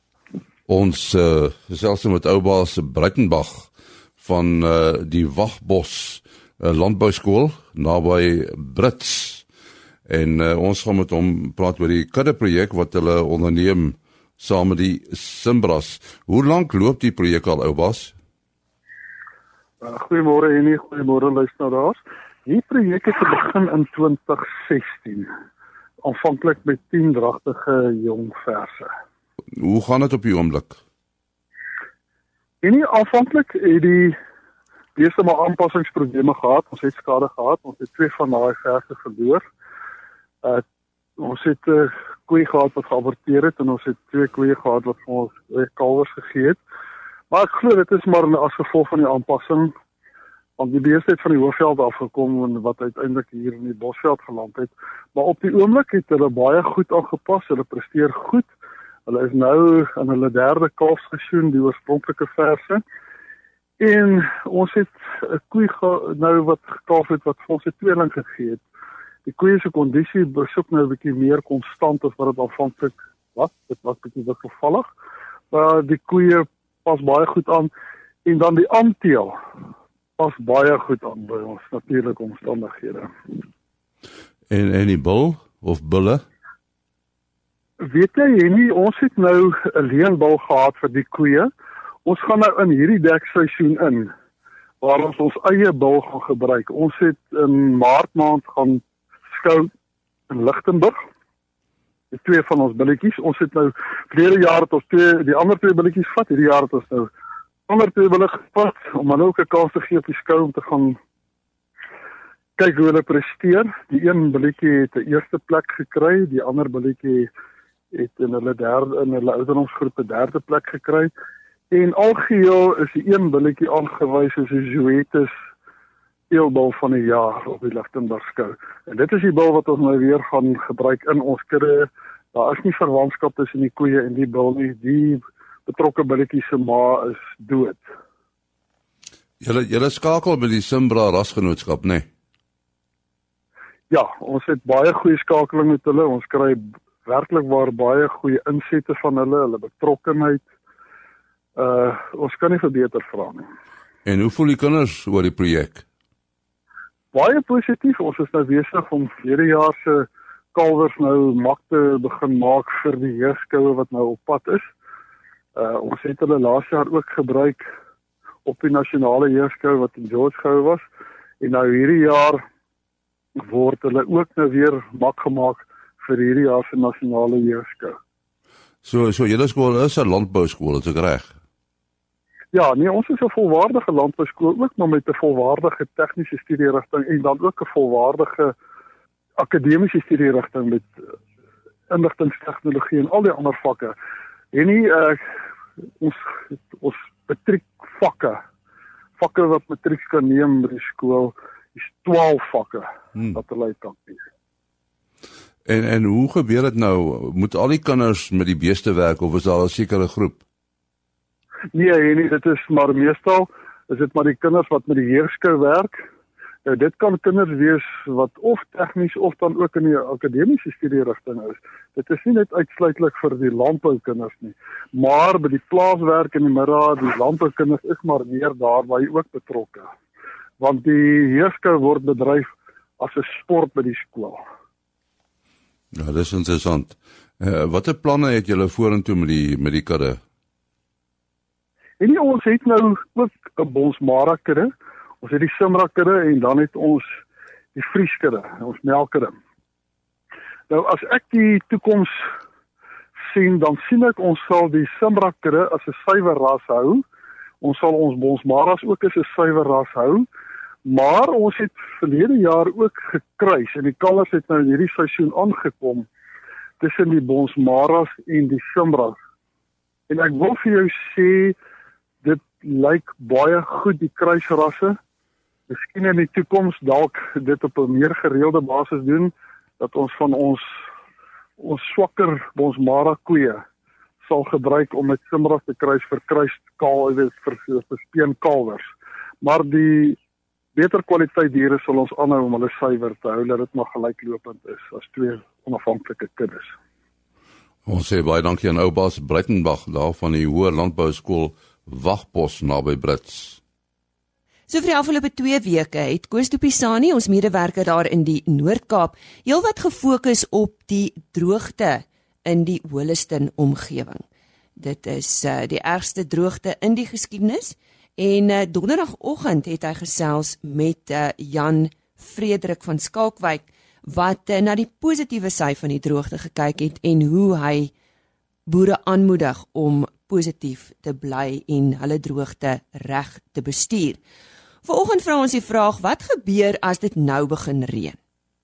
Ons uh, gesels met Ouba se Breitenberg van uh, die Wagbos uh, eh, Landbou Skool naby Brits. En uh, ons gaan met hom praat oor die kudde projek wat hulle onderneem saam met die Simbras. Hoe lank loop die projek al ou bas? Uh, goeiemôre en goeiemôre luisteraars. Die projek het begin in 2016. Aanvanklik met 10 dragtige jong verse. Hoe gaan dit op die oomblik? En nie aanvanklik het die eerste maar aanpassingsprobleme gehad. Ons het skade gehad. Ons het twee van daai verse verloor. Uh ons het uh, koeie gehad wat geaborteer het en ons het twee koeie gehad wat vir ons uh, kalwers gegee het. Maar ek glo dit is maar as gevolg van die aanpassing want die beeste het van die hoofveld afgekom en wat uiteindelik hier in die bosveld geland het. Maar op die oomblik het hulle baie goed aangepas. Hulle presteer goed. Hulle is nou in hulle derde kalfseisoen, die oorspronklike verse. En ons het 'n koei nou wat gekalf het wat vir ons 'n tweeling gegee het die koeie se kondisie besoek nou 'n bietjie meer konstant as wat dit aanvanklik was. Dit was bietjie wisselvallig. Maar die koeie pas baie goed aan en dan die aanteel pas baie goed aan by ons natuurlike omstandighede. En en die bul of bulle? Weet jy nie ons het nou 'n leenbul gehad vir die koeie. Ons gaan nou in hierdie dekseisoen in waar ons ons eie bul gaan gebruik. Ons het in Maart maand gaan skou in Lichtenburg. Die twee van ons billetjies. Ons het nou verlede jaar het ons twee die ander twee billetjies vat. Hierdie jaar het ons nou ander twee billetjies gevat om dan ook 'n kans te gee op die skou om te gaan kyk hoe hulle presteer. Die een billetjie het 'n eerste plek gekry, die ander billetjie het in hulle derde in hulle ouderdomsgroep 'n derde plek gekry. En algeheel is die een billetjie aangewys as 'n Zoetis speelbal van die jaar op die Lichtenburg skou. En dit is die bil wat ons nou weer gaan gebruik in ons kudde. Daar is nie verwantskap tussen die koeie en die bil nie. Die betrokke billetjie se ma is dood. Julle julle skakel by die Simbra rasgenootskap, né? Nee? Ja, ons het baie goeie skakeling met hulle. Ons kry werklik waar baie goeie insette van hulle, hulle betrokkenheid. Uh ons kan nie verbeter vra nie. En hoe voel die kinders oor die projek? Baie positief. Ons is nou besig om hierdie jaar se kalwers nou mak te begin maak vir die heerskoue wat nou op pad is. Uh ons het hulle laas jaar ook gebruik op die nasionale heerskou wat in George gehou was en nou hierdie jaar word hulle ook nou weer mak gemaak vir hierdie jaar se nasionale jeugskool. So so julle skool is 'n landbouskool, is ek reg? Ja, nee, ons is 'n volwaardige landbouskool ook maar met 'n volwaardige tegniese studierigting en dan ook 'n volwaardige akademiese studierigting met eh, inligtingstegnologie en al die ander vakke. En nie uh, ons ons matriek vakke vakke wat matriek kan neem by die skool is 12 vakke hmm. wat hulle kan kies. En en hoe gebeur dit nou? Moet al die kinders met die beeste werk of is daar 'n sekere groep? Nee, nee, dit is maar meestal is dit maar die kinders wat met die heerskou werk. Nou dit kan kinders wees wat of tegnies of dan ook in die akademiese studierigting is. Dit is nie net uitsluitlik vir die landboukinders nie, maar by die plaaswerk in die middag, die landboukinders is maar meer daar waar jy ook betrokke want die heerskou word bedryf as 'n sport by die skool. Ja, dis interessant. Uh, watter planne het julle vorentoe met die met die kudde? En nie, ons het nou ook 'n bonsmara kudde. Ons het die simra kudde en dan het ons die vrieskudde, ons melkkudde. Nou as ek die toekoms sien, dan sien ek ons sal die simra kudde as 'n suiwer ras hou. Ons sal ons bonsmaras ook as 'n suiwer ras hou. Maar ons het verlede jaar ook gekruis en die kalvers het nou in hierdie seisoen aangekom tussen die Bonsmaras en die Simras. En ek wil vir jou sê lyk baie goed die kruisrasse. Miskien in die toekoms dalk dit op 'n meer gereelde basis doen dat ons van ons ons swakker Bonsmara koeie sal gebruik om met Simras te kruis vir kruis kaal, weet vir speen kalvers. Maar die beter kwaliteit diere sal ons aanhou om hulle suiwer te hou dat dit maar gelyklopend is as twee onafhanklike kuddes. Ons sê baie dankie aan Oubas Breitenberg daar van die Hoër Landbou Skool Wagpos naby Brits. So vir die afgelope 2 weke het Koos de Pisani, ons medewerker daar in die Noord-Kaap, heelwat gefokus op die droogte in die Holliston omgewing. Dit is uh, die ergste droogte in die geskiedenis En uh, donderdagoggend het hy gesels met uh, Jan Frederik van Skalkwyk wat uh, na die positiewe sy van die droogte gekyk het en hoe hy boere aanmoedig om positief te bly en hulle droogte reg te bestuur. Vanoggend vra ons die vraag: wat gebeur as dit nou begin reën?